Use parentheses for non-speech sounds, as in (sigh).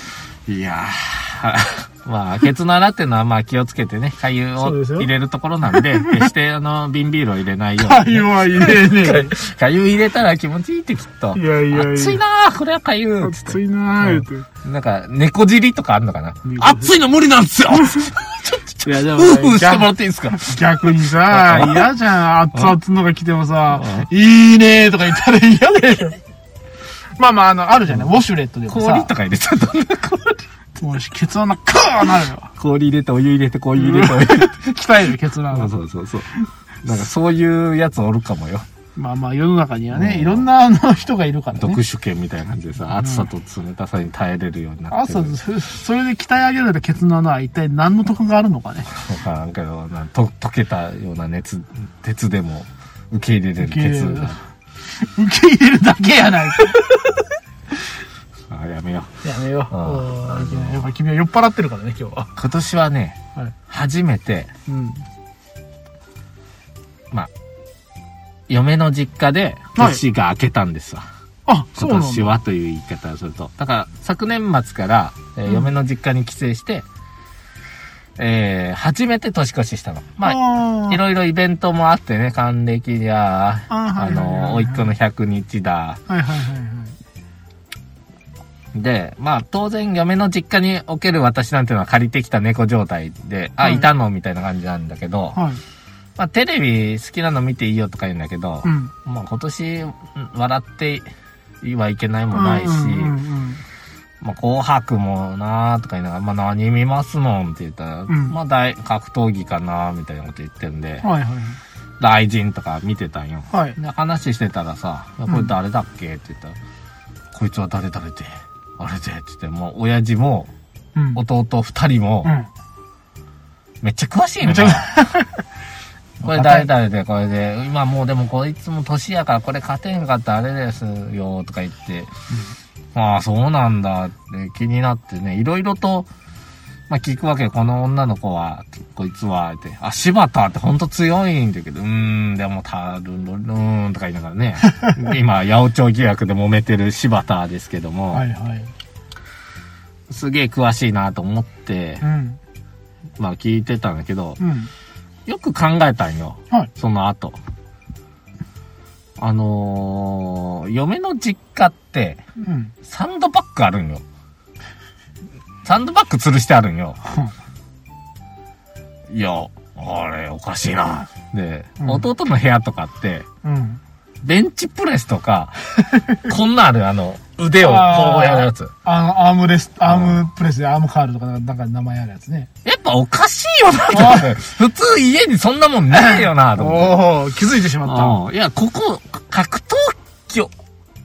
に。いやー。 (laughs) まあ、ケツの穴っていうのは、まあ気をつけてね、かゆそうをですよ入れるところなん (laughs) で、決してあの、瓶ビールを入れないように、ね。かゆは言えねかゆ入れたら気持ちいいってきっと。いやいやいや暑いなあこれはかゆえ。っつって熱いなー言うなんか、猫尻とかあんのかな猫尻暑いの無理なんですよちょっと、ちて。いやでょっと、うーふーしてもらっていいですか逆にさ、嫌じゃん。熱々のが来てもさ、いいねーとか言ったら嫌だよ。まあまあ、あの、あるじゃない。ウォシュレットでも氷さと、か入れちゃったんだ、氷。もうケツ穴、カーな (laughs) るよ。氷入れて、お湯入れて、こういう入れて、お湯入れて。鍛えるケツ穴そがう。そうそうそう。なんか、そういうやつおるかもよ。まあまあ、世の中にはうね、んいろんなあの人がいるからね読。書券みたいな感じでさ、暑さと冷たさに耐えれるようになってる。朝、そそれで鍛え上げられたケツの穴は一体何の得があるのかね。わからんけど、なんと溶けたような熱、鉄でも受け入れれる受け入れ鉄る。受け入れるだけやないか。あ、やめよう。やめよう。あおーいけないやっぱ君は酔っ払ってるからね、今日は。今年はね、はい。初めて、うん。まあ、嫁の実家ではい年が明けたんですわ。あ、そうな今ん年だ。はという言い方をすると。だから、昨年末から、えーうん嫁の実家に帰省して、えー初めて年越ししたの。まああ、いーろいろイベントもあってね、還暦や、あーあはいはいはいはいの、甥っ子の100日だ。はいはいはいはい。で、まあ、当然、嫁の実家における私なんてのは借りてきた猫状態で、あ、はいいたのみたいな感じなんだけど、はい。まあ、テレビ好きなの見ていいよとか言うんだけど、うん。まあ今年、うん笑ってはいけないもないし、うんうんうんまあ紅白もなーとか言いながら、まあ何見ますのんって言ったら、んまあ大格闘技かなーみたいなこと言ってんでうん、はいはい大臣とか見てたんよ。はい。はい。で、話してたらさ、いやこれ誰だっけって言ったら、こいつは誰誰で、あれでって言って、もう親父もうん。弟二人も、うめっちゃ詳しいん。めねっちゃ、 (laughs) これ誰々でこれで、今もうでもこいつも年やからこれ勝てんかったらあれですよとか言って、ああ、そうなんだって気になってね、いろいろと、まあ聞くわけよ、この女の子は、こいつは、って、あ、柴田ってほんと強いんだけど、うーん、でもたるんるるーんとか言いながらね、今、八百長疑惑で揉めてる柴田ですけども、はいはい。すげえ詳しいなと思ってう、ん。まあ聞いてたんだけど、うん。よく考えたんよ。はい。その後。あのー嫁の実家って、うん。サンドバッグあるんよ。サンドバッグ吊るしてあるんよ。いや、あれ、おかしいな。で、うん弟の部屋とかって、うん。ベンチプレスとか、こんなんあるあの、腕をこうやるやつ。あの、アームレス、アームプレスでアームカールとか、なんか名前あるやつね。やっぱおかしいよなと思って、普通家にそんなもんないよなと思って。おお気づいてしまっうんいや、ここ、格闘技を、